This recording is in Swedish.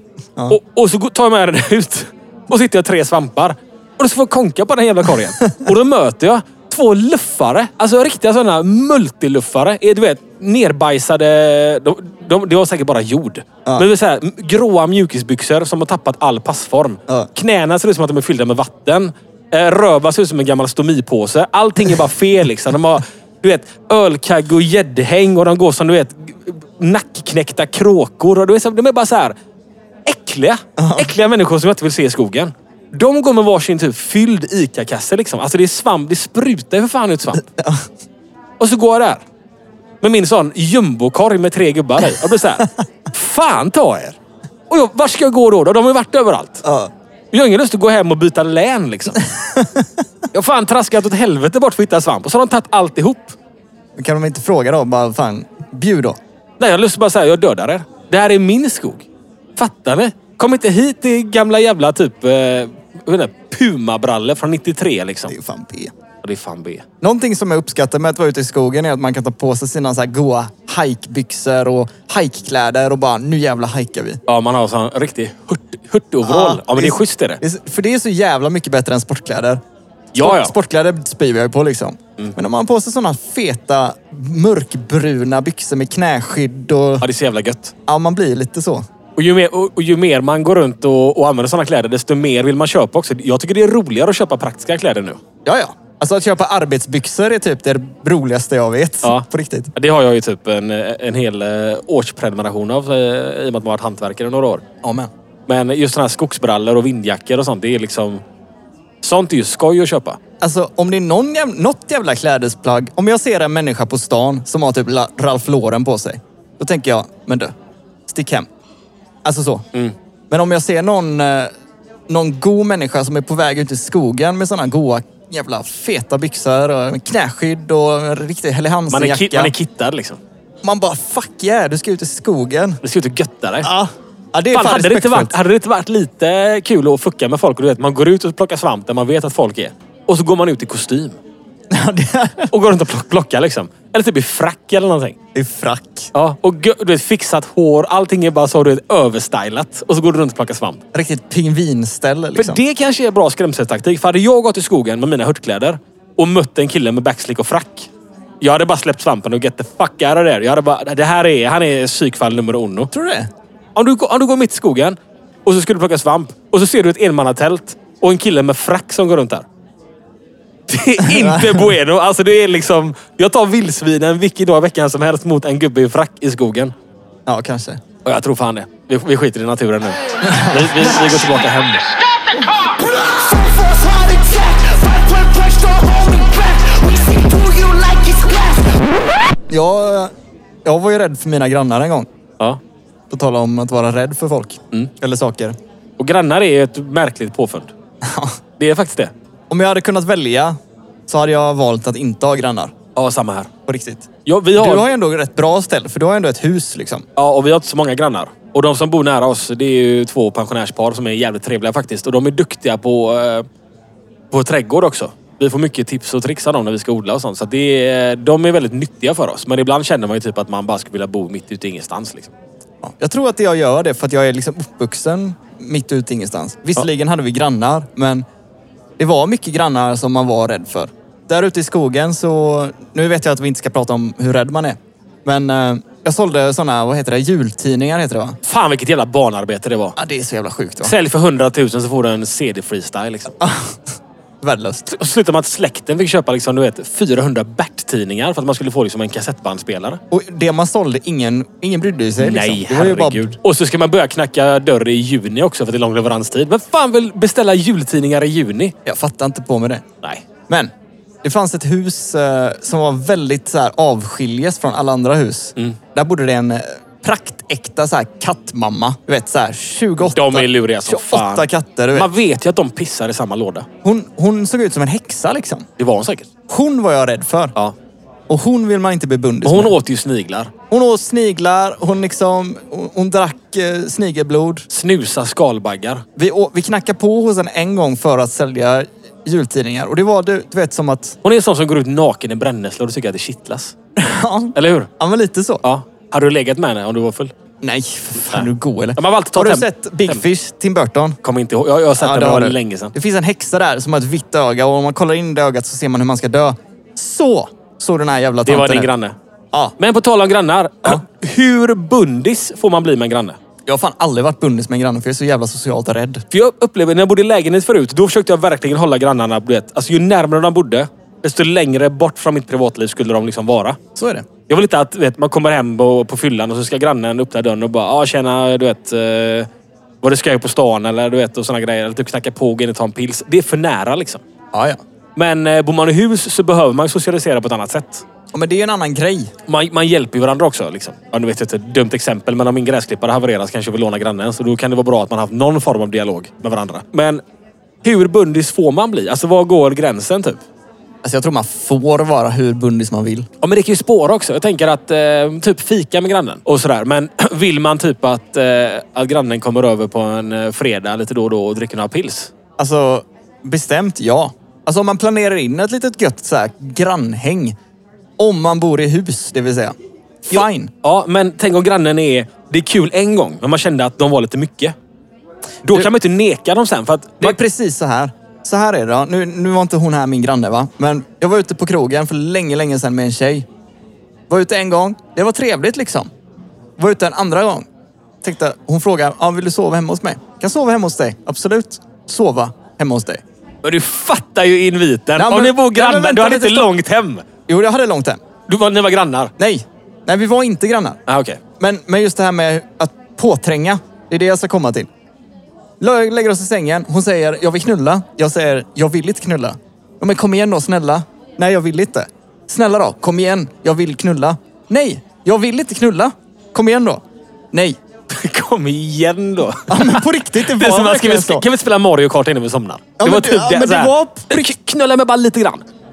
och, och så går- tar jag med den ut. Och sitter jag tre svampar. Och så får jag konka på den jävla korgen. och då möter jag två luffare. Alltså riktiga sådana multiluffare. Är, Du vet, nerbajsade... De, de, det var säkert bara jord. Men det är så här, m- gråa mjukisbyxor som har tappat all passform. Ja. Knäna ser ut som att de är fyllda med vatten. Eh, Röva ser ut som en gammal stomipåse. Allting är bara fel liksom. De har du vet, ölkagg och gäddhäng och de går som du vet, nackknäckta kråkor. Och du vet, så- de är bara så här äckliga. Äckliga människor som jag inte vill se i skogen. De går med varsin typ fylld ICA-kasse. Liksom. Alltså det är svamp. Det sprutar ju för fan ut svamp. Och så går jag där. Med min sån jumbokorg med tre gubbar i. Jag blir så här. Fan ta er! Och jag, vart ska jag gå då? då? De har ju varit överallt. Ja. Jag har ingen lust att gå hem och byta län liksom. Jag har fan traskat åt helvete bort för att hitta svamp. Och så har de tagit alltihop. Men Kan de inte fråga då? Bara, fan, bjud då. Nej, jag har lust att bara säga jag dödar er. Det här är min skog. Fattar ni? Kom inte hit i gamla jävla typ... Eh, vad är det? Pumabrallor från 93 liksom. Det är ju fan B. Och det är fan B. Någonting som jag uppskattar med att vara ute i skogen är att man kan ta på sig sina så här goa hajkbyxor och hajkkläder och bara, nu jävla hajkar vi. Ja, man har sån riktig hurt- hurtoverall. ja, men det är schysst är det. är- För det är så jävla mycket bättre än sportkläder. Ja, Mm. ja. Sportkläder spyr jag ju på liksom. Men om man har på sig sådana feta, mörkbruna byxor med knäskydd och... Ja, det är så jävla gött. Ja, man blir lite så. Och ju mer, och, och ju mer man går runt och, och använder såna kläder, desto mer vill man köpa också. Jag tycker det är roligare att köpa praktiska kläder nu. Ja, ja. Alltså att köpa arbetsbyxor är typ det roligaste jag vet. Ja. På riktigt. Det har jag ju typ en, en hel eh, årsprenumeration av eh, i och med att man har varit hantverkare i några år. Amen. Men just sådana här skogsbrallor och vindjackor och sånt, det är liksom... Sånt är ju skoj att köpa. Alltså om det är någon jäv, något jävla klädesplagg. Om jag ser en människa på stan som har typ La- Ralph Lauren på sig. Då tänker jag, men du, stick hem. Alltså så. Mm. Men om jag ser någon, eh, någon god människa som är på väg ut i skogen med sådana goa jävla feta byxor och med knäskydd och en riktig Helly Man är, ki- Hansen-jacka. man är Man, kittad liksom. bara, fuck yeah, du ska ut i skogen. Det ser ut att götta dig. Ja. Ja, det är Fan, fan hade, det inte varit, respektfullt. hade det inte varit lite kul att fucka med folk? Och du vet, man går ut och plockar svamp där man vet att folk är. Och så går man ut i kostym. Ja, det- Och går runt och plock- plockar liksom. Eller typ i frack eller någonting. Det är frack. Ja. Och gö- du vet, fixat hår. Allting är bara så du vet, överstylat. Och så går du runt och plockar svamp. Riktigt pingvinställe liksom. För det kanske är bra skrämseltaktik. För hade jag gått i skogen med mina hurtkläder och mött en kille med backslick och frack. Jag hade bara släppt svampen och get the fuck out of there. Jag hade bara, det här är, han är psykfall nummer uno. Tror du det? Om du, går- om du går mitt i skogen och så ska du plocka svamp och så ser du ett enmannatält och en kille med frack som går runt där. Det är inte bueno. Alltså det är liksom... Jag tar vildsvinen vilken dag i veckan som helst mot en gubbe i frack i skogen. Ja, kanske. Och jag tror fan det. Vi, vi skiter i naturen nu. Vi, vi, vi går tillbaka hem. Full force heart attack. Right blood pressure holding back. We see through you like it's glass. Jag, jag var ju rädd för mina grannar en gång. Ja. På tal om att vara rädd för folk. Eller saker. Och grannar är ju ett märkligt påfund. Det är faktiskt det. Om jag hade kunnat välja så hade jag valt att inte ha grannar. Ja, samma här. På riktigt. Ja, vi har, Du har ju ändå rätt bra ställe, för du har ju ändå ett hus liksom. ja, och vi har inte så många grannar. Och de som bor nära oss, det är ju två pensionärspar som är jävligt trevliga faktiskt. Och de är duktiga på, eh, på trädgård också. Vi får mycket tips och tricks av dem när vi ska odla och sånt. Så att det är, de är väldigt nyttiga för oss. Men ibland känner man ju typ att man bara skulle vilja bo mitt ute i ingenstans. Liksom. Ja. Jag tror att jag gör det för att jag är liksom uppvuxen mitt ute ingenstans. Visserligen hade vi grannar, men det var mycket grannar som man var rädd för. Där ute i skogen så... Nu vet jag att vi inte ska prata om hur rädd man är. Men eh, jag sålde såna, vad heter det, jultidningar heter det va? Fan vilket jävla barnarbete det var. Ja, det är så jävla sjukt va? Sälj för 100 000 så får du en CD-freestyle. Liksom. Värdelöst. Och så slutade med att släkten fick köpa liksom, du vet, 400 Bert-tidningar för att man skulle få liksom, en kassettbandspelare. Och det man sålde, ingen, ingen brydde sig. Nej, liksom. Det var ju bara- herregud. Och så ska man börja knacka dörr i juni också för att det är lång leveranstid. Men fan vill beställa jultidningar i juni? Jag fattar inte på med det. Nej. Men det fanns ett hus eh, som var väldigt så här, avskiljes från alla andra hus. Mm. Där bodde det en eh, praktäkta så här, kattmamma. Du vet så här 28, De är luriga som 28 fan. katter. Du vet. Man vet ju att de pissar i samma låda. Hon, hon såg ut som en häxa liksom. Det var hon säkert. Hon var jag rädd för. Ja. Och hon vill man inte bli bundis Och hon med. åt ju sniglar. Hon åt sniglar, hon, liksom, hon, hon drack eh, snigelblod. Snusa skalbaggar. Vi, å- vi knackade på hos henne en gång för att sälja jultidningar. Och det var du, du vet som att... Hon är en sån som går ut naken i brännässlor och tycker att det kittlas. Ja, Eller hur? ja men lite så. Ja. Hade du legat med henne om du var full? Nej, för fan. Är du god eller? De har alltid Har tagit du hem- sett Big hem. Fish, Tim Burton? Kommer inte ihåg. Jag, jag har sett det den har det du. länge sedan. Det finns en häxa där som har ett vitt öga och om man kollar in det ögat så ser man hur man ska dö. Så såg den här jävla Det tanten var din ut. granne. Ja, Men på tal om grannar. Hur bundis får man bli med en granne? jag har fan aldrig varit bundis med en granne för jag är så jävla socialt rädd. För jag upplever, när jag bodde i lägenhet förut, då försökte jag verkligen hålla grannarna... Du vet, alltså ju närmare de bodde, desto längre bort från mitt privatliv skulle de liksom vara. Så är det. Jag vill inte att du vet, man kommer hem på, på fyllan och så ska grannen öppna dörren och bara ah, “Tjena, du vet, eh, vad du ska göra på stan” eller du vet, och såna grejer. Eller typ knacka på och gå in och ta en pils. Det är för nära liksom. Ja, ja. Men eh, bor man i hus så behöver man ju socialisera på ett annat sätt. ja men det är ju en annan grej. Man, man hjälper ju varandra också. Liksom. Ja, nu vet jag inte, ett dumt exempel, men om min gräsklippare havereras kanske jag vill låna grannens. Så då kan det vara bra att man haft någon form av dialog med varandra. Men hur bundis får man bli? Alltså var går gränsen typ? Alltså jag tror man får vara hur bundis man vill. Ja, men det kan ju spåra också. Jag tänker att eh, typ fika med grannen och sådär. Men vill man typ att, eh, att grannen kommer över på en eh, fredag lite då och då och dricker några pils? Alltså, bestämt ja. Alltså om man planerar in ett litet gött så här, grannhäng. Om man bor i hus, det vill säga. Fine. Ja, men tänk om grannen är... Det är kul en gång, men man kände att de var lite mycket. Då kan man inte neka dem sen. För att Det är man, precis så här. Så här är det då. Nu, nu var inte hon här min granne va. Men jag var ute på krogen för länge, länge sedan med en tjej. Var ute en gång. Det var trevligt liksom. Var ute en andra gång. Tänkte, hon frågar, ah, vill du sova hemma hos mig? Kan sova hemma hos dig? Absolut. Sova hemma hos dig. men du fattar ju inviten. Nej, om men- ni bor Nej, men grannar, vänta du hade lite inte stopp. långt hem. Jo, jag hade långt hem. Du var, ni var grannar? Nej. Nej, vi var inte grannar. Ah, okej. Men, men just det här med att påtränga. Det är det jag ska komma till. Lö- Lägger oss i sängen. Hon säger, jag vill knulla. Jag säger, jag vill inte knulla. Ja, men kom igen då, snälla. Nej, jag vill inte. Snälla då, kom igen. Jag vill knulla. Nej, jag vill inte knulla. Kom igen då. Nej. Kom igen då. Ja, men på riktigt, det Det är var som man verkligen skulle, så. kan vi spela Mario Kart innan vi somnar? Ja, det var men- typ ja, men det så här. var Knulla mig bara lite grann.